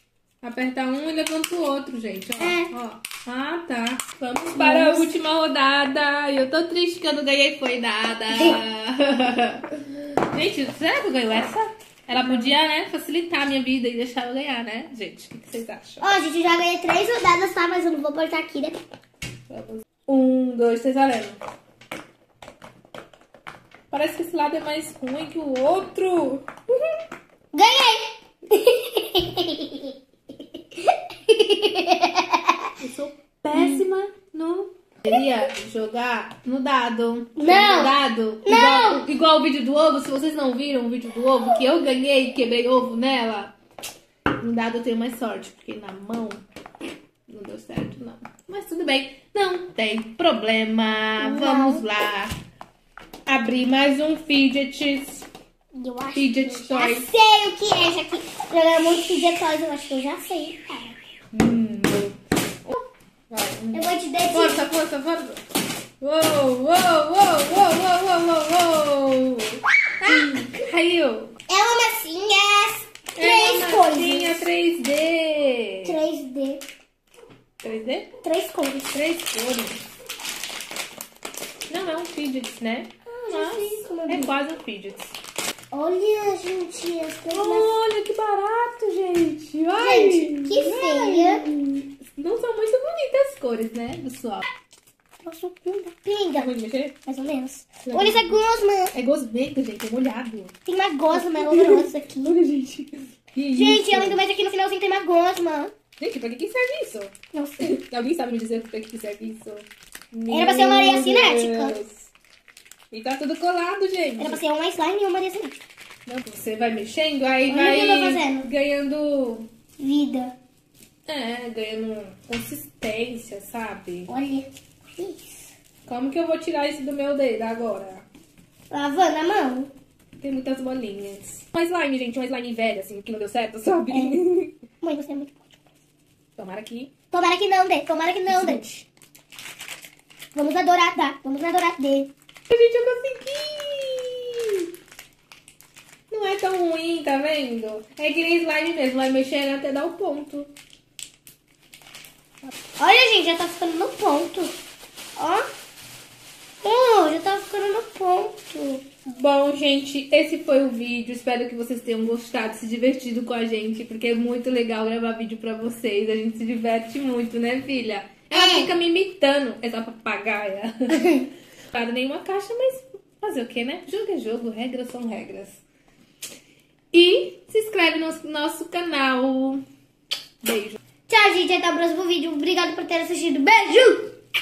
Aperta um e levanta o outro, gente. Ó, É. ó. Ah, tá. Vamos para a última rodada. Eu tô triste que eu não ganhei foi nada. gente, será que eu ganho essa? Ela podia, né, facilitar a minha vida e deixar eu ganhar, né, gente? O que vocês acham? Ó, gente, eu já ganhei três rodadas, tá? Mas eu não vou apertar aqui, né? Vamos. Um, dois, três, valendo. Parece que esse lado é mais ruim que o outro. Ganhei! Eu sou péssima no Queria jogar no dado. Não. No dado. Não. Igual, igual o vídeo do ovo. Se vocês não viram o vídeo do ovo, que eu ganhei e quebrei ovo nela. No dado eu tenho mais sorte, porque na mão não deu certo, não. Mas tudo bem. Não tem problema. Não. Vamos lá. Abrir mais um fidget. Eu acho Fidget que eu já toys. sei o que é, já que jogar muito fidget toys, eu acho que eu já sei. Hum. Eu vou te dar Força, força, força. Uou, uou, uou, uou, uou, uou, uou. Ah, caiu. É uma massinha, É três uma cores. massinha 3D. 3D, 3D? três cores. Três cores. Não é um fidget, né? Ah, sei como é é. quase um fidget. Olha, gente, as coisas. Olha que barato, gente. Ai. Gente, que feia. Não são muito bonitas as cores, né, pessoal? Nossa, pinga. Pinga, Pode mexer? mais ou menos. Olha essa gosma. É gosmento, gente. É molhado. Tem uma gosma horrorosa aqui. Olha, gente. Que Gente, isso? além do mais aqui no finalzinho tem uma gosma. Gente, pra que, que serve isso? Não sei. Alguém sabe me dizer pra que, que serve isso? Era pra ser uma areia Meu cinética. Deus. E tá tudo colado, gente. Era pra ser uma slime e uma maria cinética. Não, você vai mexendo, aí Olha vai ganhando. Vida. É, ganhando consistência, sabe? Olha isso. Como que eu vou tirar isso do meu dedo agora? Lavando a mão. Tem muitas bolinhas. Uma slime, gente, uma slime velha, assim, que não deu certo, sabe? Mãe, você é muito boa. Tomara que. Tomara que não dê. Tomara que não dê. Vamos adorar dar. Vamos adorar dê. Gente, eu consegui! Não é tão ruim, tá vendo? É que nem slime mesmo, vai mexendo até dar o ponto. Olha, gente, já tá ficando no ponto. Ó. Oh, já tá ficando no ponto. Bom, gente, esse foi o vídeo. Espero que vocês tenham gostado, se divertido com a gente, porque é muito legal gravar vídeo pra vocês. A gente se diverte muito, né, filha? Ela É. fica me imitando, essa papagaia. Para nenhuma caixa, mas fazer o que, né? Jogo é jogo, regras são regras. E se inscreve no nosso canal. Beijo. Gente. Até o próximo vídeo. Obrigado por ter assistido. Beijo!